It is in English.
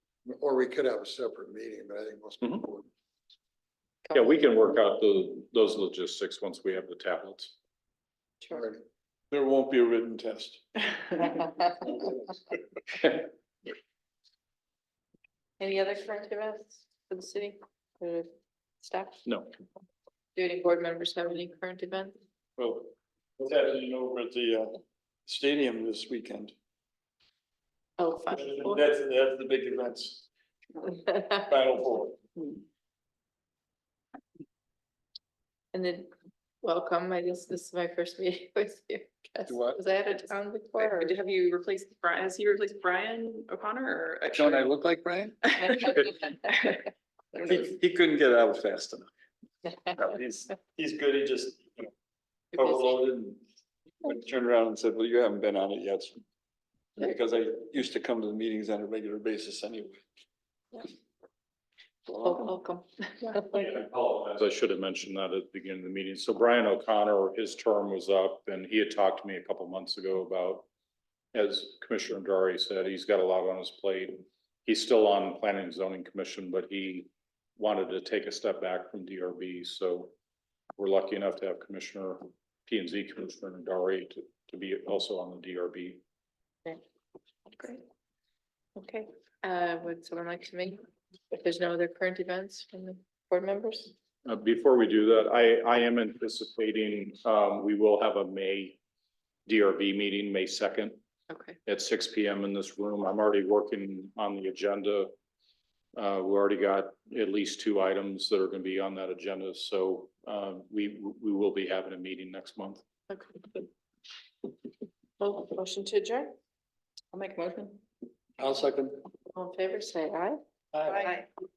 or we could have a separate meeting, but I think most Mm-hmm. Mhm. people. Yeah, we can work out the, those logistics once we have the tablets. would- There won't be a written test. Any other current events for the city, for the staff? No. Do any board members have any current events? Well, what's happening over at the uh, stadium this weekend? Oh, fun. That's, that's the big events, Final Four. And then, welcome, I guess this is my first meeting with you. I guess. Do what? Was I out of town before? or- Have you replaced Brian, has he replaced Brian O'Connor or? Don't I look like Brian? He, he couldn't get out fast enough. Oh, No, He's, he's good, he just you know, You're busy. overloaded and but turned around and said, well, you haven't been on it yet. Because I used to come to the meetings on a regular basis anyway. Yeah. Wel- So, Welcome. As I should have mentioned that at the beginning of the meeting. So Brian O'Connor, his term was up and he had talked to me a couple months ago about, as Commissioner Dari said, he's got a lot on his plate. He's still on Planning and Zoning Commission, but he wanted to take a step back from DRB, so we're lucky enough to have Commissioner, P and Z Commissioner Dari to, to be also on the DRB. Great. Okay, uh, would someone like to make, if there's no other current events from the board members? Uh, before we do that, I, I am anticipating, um, we will have a May DRB meeting, May second Okay, at six P M in this room. I'm already working on the agenda. Uh, we already got at least two items that are gonna be on that agenda, so, um, we, we will be having a meeting next month. okay. Well, motion to adjourn? I'll make a motion. I'll second. All in favor, say aye. Aye.